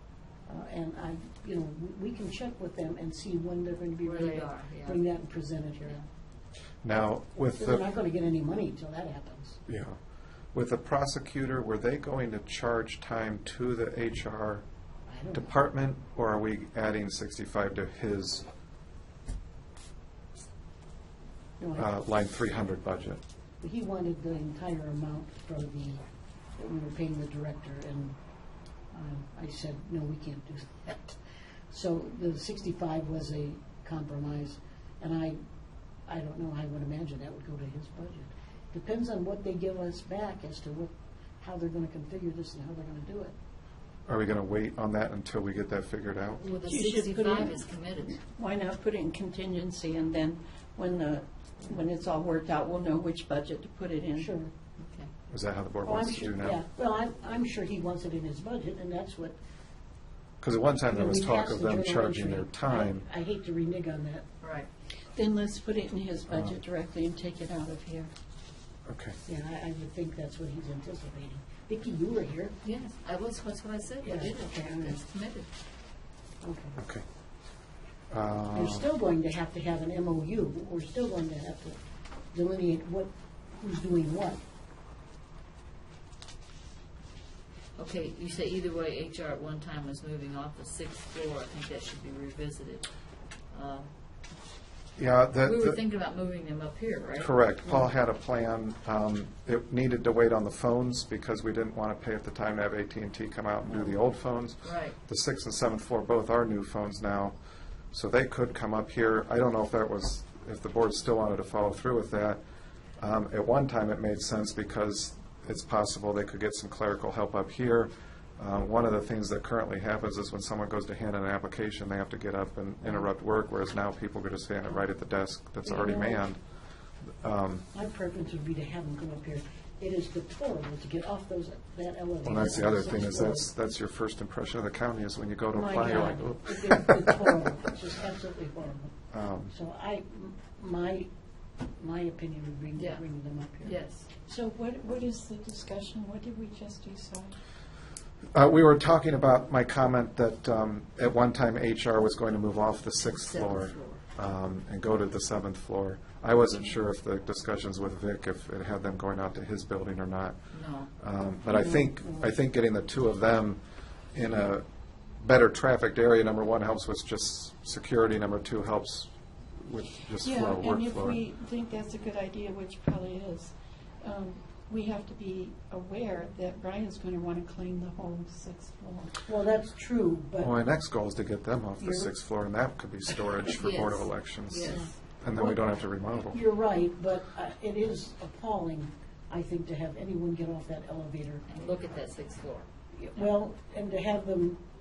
Uh, and I, you know, we- we can check with them and see when they're going to be Where ready they to are, yeah. bring that and present it here. Now, with They're the, not going to get any money until that happens. yeah, with the prosecutor, were they going to charge time to the HR I don't know. department, or are we adding sixty-five to his, No, I- uh, line three hundred budget? He wanted the entire amount for the, that we were paying the director, and um, I said, no, we can't do that. So the sixty-five was a compromise, and I, I don't know, I would imagine that would go to his budget. Depends on what they give us back as to what, how they're gonna configure this and how they're gonna do it. Are we gonna wait on that until we get that figured out? Well, the You should put it sixty-five in. is committed. Why not put it in contingency, and then when the, when it's all worked out, we'll know which budget to put it in? Sure. Okay. Is that how the board Oh, I'm wants to do sure. now? Yeah. Well, I'm, I'm sure he wants it in his budget, and that's what. Because at one time, there was we talk asked of the them journal charging their entry. time. I I hate to renege on that, Right. Then let's put it in his budget directly and take it out of here. Okay. Yeah, I, I would think that's what he's anticipating. Vicki, you were here. Yes, I was, that's what I said, we Yeah, did okay, it, all right. it's committed. Okay. Okay. You're Uh, still going to have to have an MOU. We're still going to have to delineate what, who's doing what. Okay, you say either way, HR at one time was moving off the sixth floor, I think that should be revisited. Uh, Yeah, We were that, thinking about moving them up here, right? Uh, correct. Paul had a plan. Um, It needed to wait on the phones because we didn't want to pay at the time to have at and t come out and do the old phones. Right. The sixth and seventh floor both are new phones now, so they could come up here. I don't know if that was, if the board still wanted to follow through with that. Um, At one time, it made sense because it's possible they could get some clerical help up here. Uh, One of the things that currently happens is when someone goes to hand in an application, they have to get up and interrupt work, whereas now people could just hand it right at the desk that's already manned. Um, My preference would be to have them come up here. It is deplorable to get off those, that elevator. And that's the other thing, is that's, that's your first impression of the county, is when you go to My apply, you're God, like, it's "Oop." deplorable. It's just absolutely horrible. Um, So I, m- my, my opinion would be to Yeah. bring them up here. Yes. So what, what is the discussion? What did we just decide? Uh, we were talking about my comment that, um, at one time HR was going to move off the sixth Seventh floor, um, and go to the seventh floor. I wasn't sure if the discussions with Vic, if it had them going out to his building or not. No. Um, But I think, I think getting the two of them in a better trafficked area, number one, helps with just security, number two, helps with just Yeah, flow, and workflow. if we think that's a good idea, which probably is, um, we have to be aware that Brian's going to want to clean the whole sixth floor. Well, that's true, but. Well, my next goal is to get them off the You're- sixth floor, and that could be storage for Board of Yes. Elections. Yes. And then we don't have to remodel. You're right, but uh, it is appalling, I think, to have anyone get off that elevator. And look at that sixth floor. Well, and to have them,